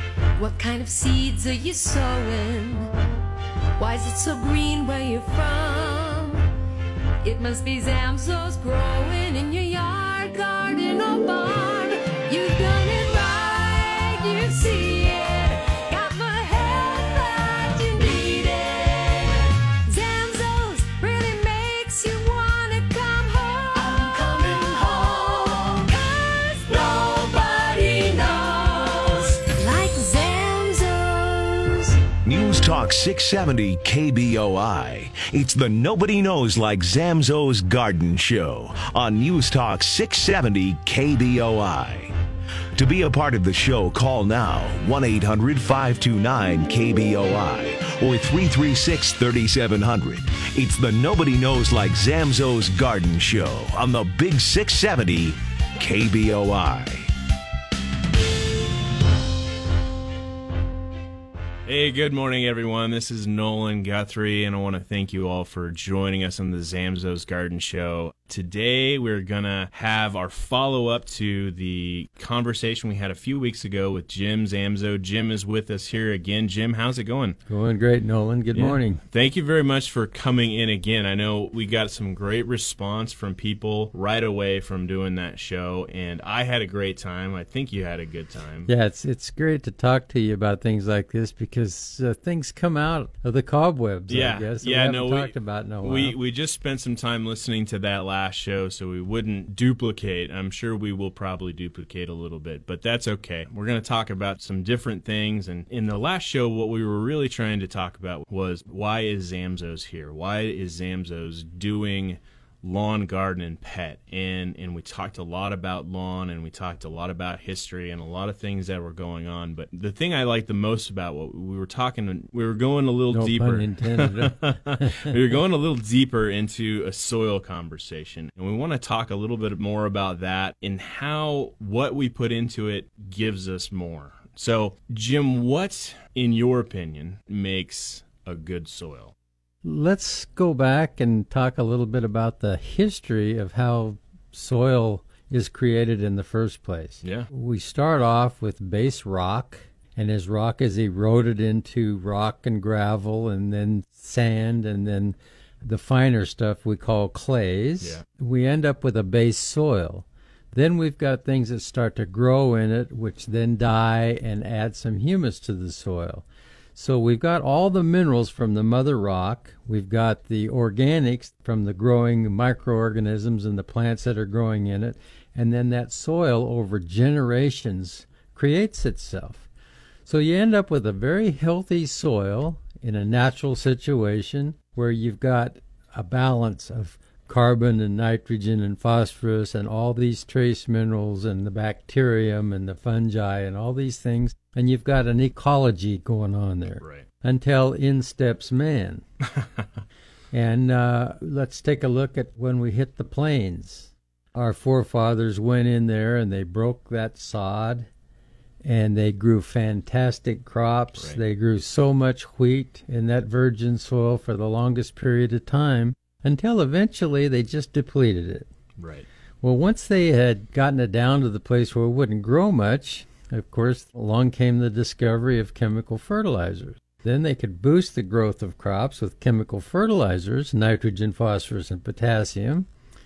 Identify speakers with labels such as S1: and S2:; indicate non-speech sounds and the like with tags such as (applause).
S1: What kind of seeds are you sowing? Why is it so green where you're from? It must be Zamzows growing in your yard, garden, or barn. You've done it right, you see
S2: Talk 670 KBOI. It's the Nobody Knows Like Zamzows Garden Show on News Talk 670 KBOI. To be a part of the show, call now 1 800 529 KBOI or 336 3700. It's the Nobody Knows Like Zamzows Garden Show on the Big 670 KBOI.
S3: Hey, good morning, everyone. This is Nolan Guthrie, and I want to thank you all for joining us on the Zamzows Garden Show. Today, we're going to have our follow up to the conversation we had a few weeks ago with Jim Zamzow. Jim is with us here again. Jim, how's it going?
S4: Going great, Nolan. Good
S3: Yeah.
S4: morning.
S3: Thank you very much for coming in again. I know we got some great response from people right away from doing that show, and I had a great time. I think you had a good time.
S4: Yeah, it's it's great to talk to you about things like this because uh, things come out of the cobwebs.
S3: Yeah,
S4: I guess
S3: yeah,
S4: we
S3: no, we
S4: talked about in a while.
S3: We we just spent some time listening to that last show, so we wouldn't duplicate. I'm sure we will probably duplicate a little bit, but that's okay. We're going to talk about some different things, and in the last show, what we were really trying to talk about was why is Zamzows here? Why is Zamzows doing? Lawn garden and pet. And and we talked a lot about lawn and we talked a lot about history and a lot of things that were going on. But the thing i liked the most about what we were talking we were going a little
S4: no
S3: deeper. (laughs) we were going a little deeper into a soil conversation. And we want to talk a little bit more about that and how what we put into it gives us more. So jim what in your opinion makes a good soil
S4: Let's go back and talk a little bit about the history of how soil is created in the first place.
S3: yeah
S4: We start off with base rock, and as rock is eroded into rock and gravel, and then sand, and then the finer stuff we call clays,
S3: Yeah.
S4: we end up with a base soil. Then we've got things that start to grow in it, which then die and add some humus to the soil. So we've got all the minerals from the mother rock. We've got the organics from the growing microorganisms and the plants that are growing in it. And then that soil over generations creates itself. So you end up with a very healthy soil in a natural situation where you've got a balance of carbon and nitrogen and phosphorus and all these trace minerals and the bacterium and the fungi and all these things. And you've got an ecology going on there
S3: right
S4: until in steps man. (laughs) and uh, let's take a look at when we hit the plains. Our forefathers went in there and they broke that sod and they grew fantastic crops.
S3: Right.
S4: They grew so much wheat in that virgin soil for the longest period of time until eventually they just depleted it.
S3: right
S4: Well, once they had gotten it down to the place where it wouldn't grow much, of course, along came the discovery of chemical fertilizers. Then they could boost the growth of crops with chemical fertilizers, nitrogen, phosphorus, and potassium.